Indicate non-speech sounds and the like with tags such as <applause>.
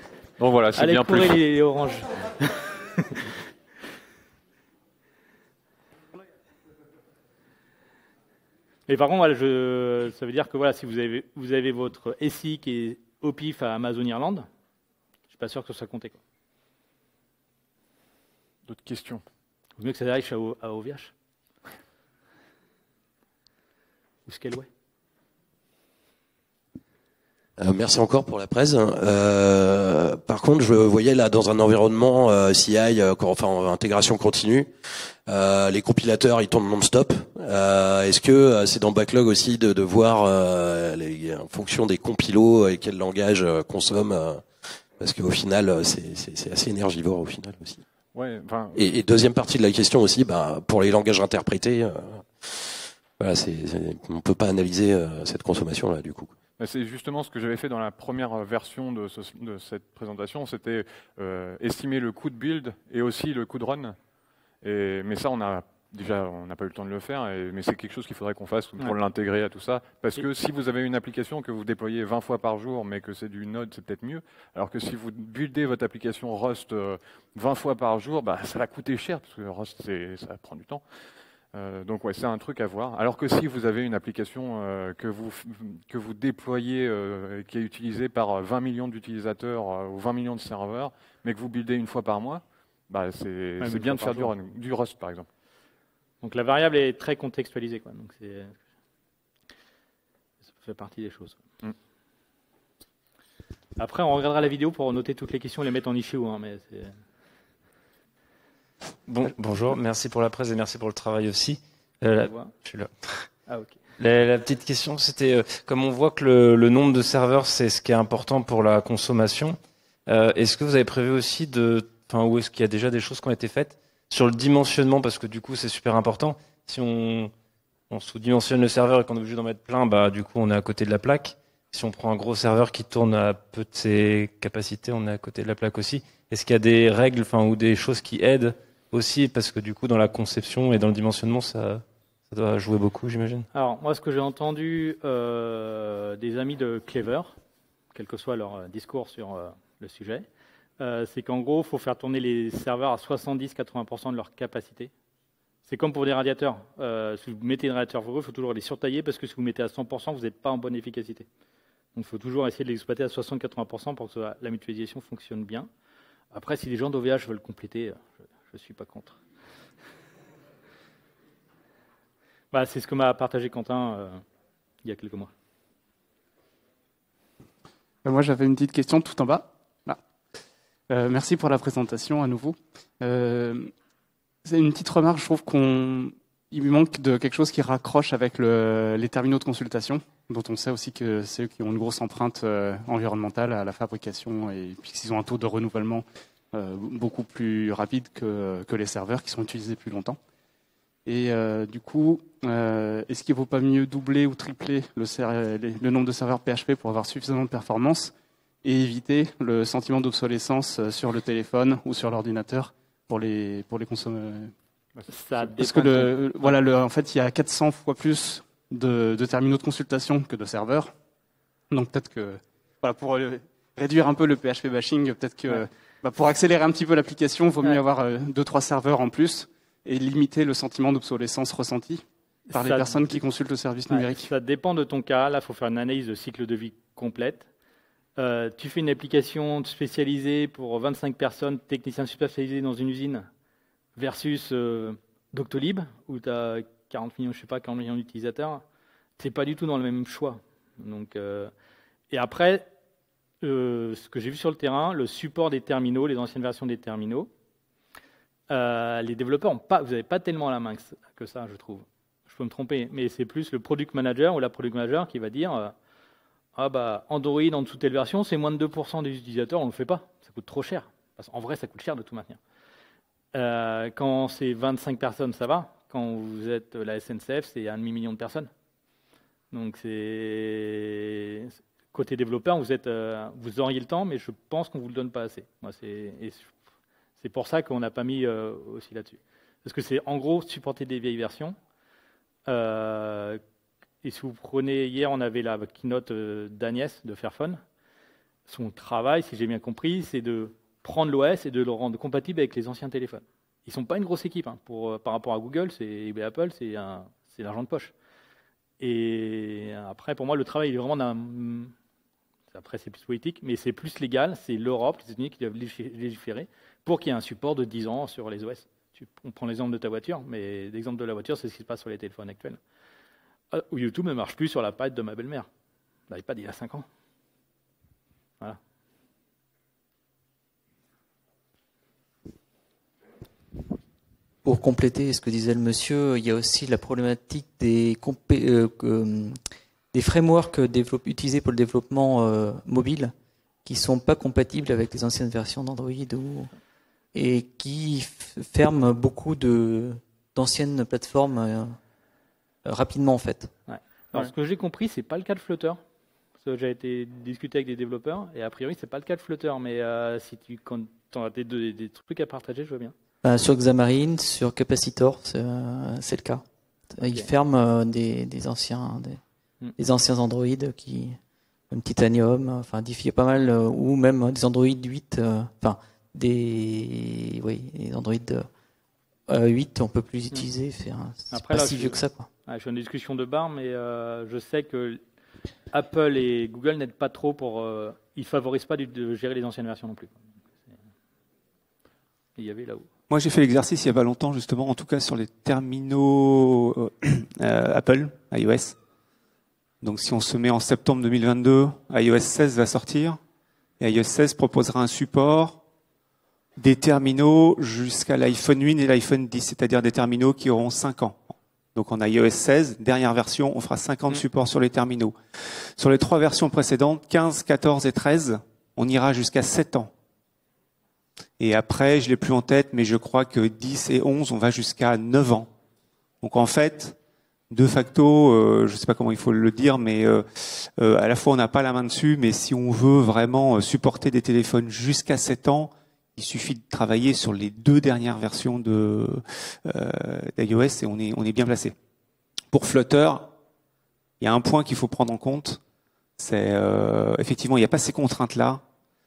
Bon voilà, c'est bien plus. les oranges. <laughs> Mais par contre, voilà, je, ça veut dire que voilà, si vous avez, vous avez votre SI qui est au pif à Amazon Irlande, je suis pas sûr que ce soit compté. Quoi. D'autres questions? Vaut mieux que ça arrive à, OVH. Ou Scaleway. Euh, merci encore pour la presse. Euh, par contre, je voyais là dans un environnement euh, CI, euh, enfin en intégration continue, euh, les compilateurs ils tournent non-stop. Euh, Est-ce que c'est dans backlog aussi de, de voir les, en fonction des compilos et quel langage consomme Parce qu'au final, c'est assez énergivore au final aussi. Ouais, enfin, Et, et deuxième partie de la question aussi, bah, pour les langages interprétés, euh, voilà, c'est- on peut pas analyser euh, cette consommation là du coup. Bah, C'est justement ce que j'avais fait dans la première euh, version de, ce- de cette présentation, c'était euh, estimer le coût de build et aussi le coût de run. Et, mais ça, on a déjà, on n'a pas eu le temps de le faire, et- mais c'est quelque chose qu'il faudrait qu'on fasse pour Ouais. l'intégrer à tout ça. Parce que si vous avez une application que vous déployez 20 fois par jour, mais que c'est du Node, c'est peut-être mieux. Alors que si vous buildez votre application Rust euh, 20 fois par jour, bah, ça va coûter cher, parce que Rust, ça prend du temps. Euh, donc ouais, c'est un truc à voir. Alors que si vous avez une application euh, que vous que vous déployez euh, et qui est utilisée par euh, 20 millions d'utilisateurs euh, ou 20 millions de serveurs, mais que vous buildez une fois par mois, bah c'est Ouais, bien de faire du Rust par exemple. Donc la variable est très contextualisée. Quoi. Donc c'est, ça fait partie des choses. Mm. Après, on regardera la vidéo pour noter toutes les questions et les mettre en issue. Hein, mais. Bon, bonjour, merci pour la presse et merci pour le travail aussi. Euh, la- je suis là. <laughs> Ah. La, la petite question, c'était, euh, comme on voit que le, le nombre de serveurs, c'est ce qui est important pour la consommation, euh, est-ce que vous avez prévu aussi de, enfin, ou est-ce qu'il y a déjà des choses qui ont été faites sur le dimensionnement, parce que du coup, c'est super important. Si on, on sous-dimensionne le serveur et qu'on est obligé d'en mettre plein, bah, du coup, on est à côté de la plaque. Si on prend un gros serveur qui tourne à peu de ses capacités, on est à côté de la plaque aussi. Est-ce qu'il y a des règles, enfin, ou des choses qui aident aussi, parce que du coup, dans la conception et dans le dimensionnement, ça, ça doit jouer beaucoup, j'imagine. Alors, moi, ce que j'ai entendu euh, des amis de Clever, quel que soit leur euh, discours sur euh, le sujet, euh, c'est qu'en gros, il faut faire tourner les serveurs à 70-80% de leur capacité. C'est comme pour des radiateurs. Euh, si vous mettez un radiateur il faut toujours les surtailler parce que si vous mettez à 100%, vous n'êtes pas en bonne efficacité. Donc, il faut toujours essayer de l'exploiter à 60-80% pour que la mutualisation fonctionne bien. Après, si les gens d'OVH veulent compléter, euh, je ne suis pas contre. <laughs> Bah, c'est ce que m'a partagé Quentin il y a quelques mois. Moi, j'avais une petite question tout en bas. Euh, merci pour la présentation à nouveau. Euh, c'est une petite remarque. Je trouve qu'on il manque de quelque chose qui raccroche avec le- les terminaux de consultation, dont on sait aussi que c'est eux qui ont une grosse empreinte euh, environnementale à la fabrication et puis qu'ils ont un taux de renouvellement beaucoup plus rapide que, les serveurs qui sont utilisés plus longtemps. Et du coup, est-ce qu'il ne vaut pas mieux doubler ou tripler le nombre de serveurs PHP pour avoir suffisamment de performance et éviter le sentiment d'obsolescence euh, sur le téléphone ou sur l'ordinateur pour les, pour les consommateurs Ça Parce que le, voilà, le, en fait, il y a 400 fois plus de, de terminaux de consultation que de serveurs. Donc peut-être que voilà, pour euh, réduire un peu le PHP bashing, peut-être que Ouais. bah, pour accélérer un petit peu l'application, il vaut mieux Ouais. avoir euh, deux trois serveurs en plus et limiter le sentiment d'obsolescence ressenti par les personnes qui consultent le service Ouais, numérique. Ça dépend de ton cas. Là, il faut faire une analyse de cycle de vie complète. Euh, tu fais une application spécialisée pour 25 personnes, techniciens spécialisés dans une usine, versus euh, Doctolib, où tu as 40 millions, je sais pas, 40 millions d'utilisateurs. C'est pas du tout dans le même choix. Donc, euh, et après, ce que j'ai vu sur le terrain, le support des terminaux, les anciennes versions des terminaux, les développeurs vous n'avez pas tellement la main que ça, je trouve. Je peux me tromper, mais c'est plus le product manager ou la product manager qui va dire ah bah Android en dessous de telle version, c'est moins de 2% des utilisateurs, on ne le fait pas, ça coûte trop cher. Parce qu'en vrai, ça coûte cher de tout maintenir. Euh, quand c'est 25 personnes, ça va. Quand vous êtes la SNCF, c'est un demi-million de personnes. Donc c'est côté développeur, vous euh, vous auriez le temps, mais je pense qu'on vous le donne pas assez. Moi, c'est pour ça qu'on n'a pas mis euh, aussi là-dessus. Parce que c'est en gros supporter des vieilles versions. Et si vous prenez hier, on avait la keynote d'Agnès de Fairphone. Son travail, si j'ai bien compris, c'est de prendre l'OS et de le rendre compatible avec les anciens téléphones. Ils sont pas une grosse équipe hein. pour, par rapport à Google, c'est Apple, c'est l'argent de poche. Et après, pour moi, le travail il est vraiment d'un après c'est plus politique, mais c'est plus légal, c'est l'Europe, les États-Unis qui doivent légiférer pour qu'il y ait un support de 10 ans sur les OS. on prend l'exemple de ta voiture, mais l'exemple de la voiture, c'est ce qui se passe sur les téléphones actuels. Ah, Ou YouTube ne marche plus sur l'iPad de ma belle-mère. L'iPad, il y a 5 ans. Voilà. Pour compléter ce que disait le monsieur, il y a aussi la problématique des, euh, des frameworks utilisés pour le développement euh, mobile qui sont pas compatibles avec les anciennes versions d'Android et qui ferment beaucoup d'anciennes plateformes euh, rapidement en fait. Alors ce que j'ai compris, c'est pas le cas de Flutter. J'ai été discuté avec des développeurs et a priori c'est pas le cas de Flutter, mais euh, si tu as des, des, trucs à partager, je vois bien. Ben, sur Xamarin, sur Capacitor, c'est le cas. Ils ferment des, des anciens des, les anciens Android qui, un Titanium, enfin, diffient pas mal, euh, ou même des Android 8, euh, enfin, des, oui, des Android 8, euh, on peut plus les utiliser, c'est pas si vieux que ça, quoi. Je suis en discussion de bar, mais je sais que Apple et Google n'aident pas trop pour, ils favorisent pas de gérer les anciennes versions non plus. Il y avait là-haut. Moi, j'ai fait l'exercice il y a pas longtemps, justement, en tout cas sur les terminaux Apple, iOS. Donc si on se met en septembre 2022, iOS 16 va sortir et iOS 16 proposera un support des terminaux jusqu'à l'iPhone 8 et l'iPhone 10, c'est-à-dire des terminaux qui auront 5 ans. Donc en iOS 16, dernière version, on fera 5 ans de mm. support sur les terminaux. Sur les trois versions précédentes, 15, 14 et 13, on ira jusqu'à 7 ans. Et après, je l'ai plus en tête, mais je crois que 10 et 11, on va jusqu'à 9 ans. Donc en fait, de facto, euh, je ne sais pas comment il faut le dire, mais euh, euh, à la fois on n'a pas la main dessus, mais si on veut vraiment supporter des téléphones jusqu'à 7 ans, il suffit de travailler sur les deux dernières versions de d'iOS et on est on est bien placé. Pour Flutter, il y a un point qu'il faut prendre en compte, c'est effectivement il n'y a pas ces contraintes là.